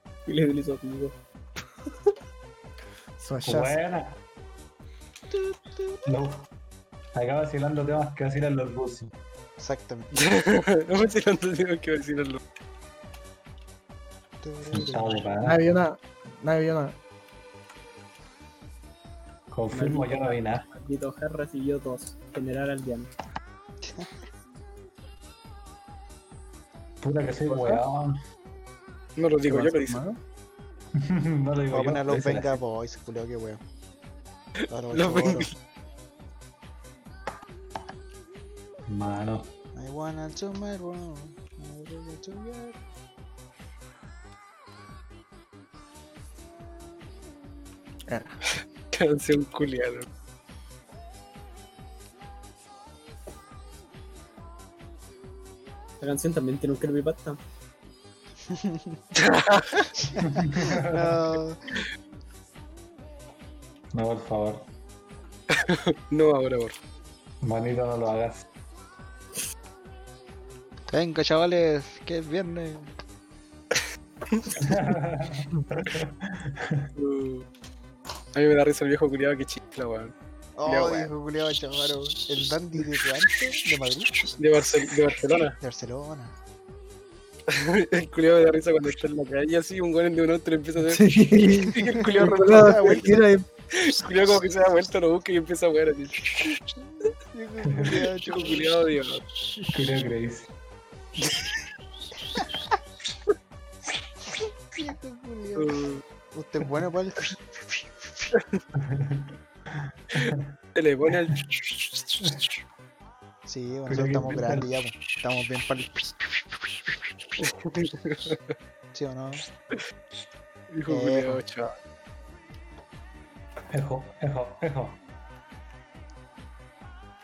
Y le utilizo conmigo. su hallazo. Buena. No. Acá vacilando temas que vacilan los buses. Exactamente. no me sé tanto tengo que decirlo. Sentado de parada. Nadie vio nada. Nadie vio nada. Confirmo, yo no vi nada. Tito Jar recibió dos. General Aldeano. Puta que soy weón. No lo digo, yo lo hice. hermano? no lo digo. Vamos a poner yo, los dice la Venga Boys, culiado, qué weón. Claro, Los choro. Venga. gente. Mano. I wanna do my wrong. I wanna do my- Canción culiado. La canción también tiene un creepypasta. No. No, por favor. No ahora, por favor. Manito, no lo hagas. Venga, chavales, que es viernes. Uh. A mí me da risa el viejo culiado que chifla, weón. Oh, Ya, weón. dijo culiado chavaro. El dandy de cuánto? ¿De Madrid? De, Barcel de Barcelona. De Barcelona. el culiado me da risa cuando está en la calle así, un weón de un auto le empieza a hacer. Sí. Y el El culiado culeo se da se vuelta. tira y- El culiado como que se da vuelta, lo busca y empieza a wear así. Dijo culiao, Chico chavaro. culiado, Dios. Creo que dice. Dijo culiao. Uh, Usted es bueno para el. Se le pone al. Sí, bueno, Creo nosotros estamos que inventa el- grandes ya, po. estamos bien para el. ¿Sí o no? Viejo culiado, chaval. Ejo, ejo, ejo.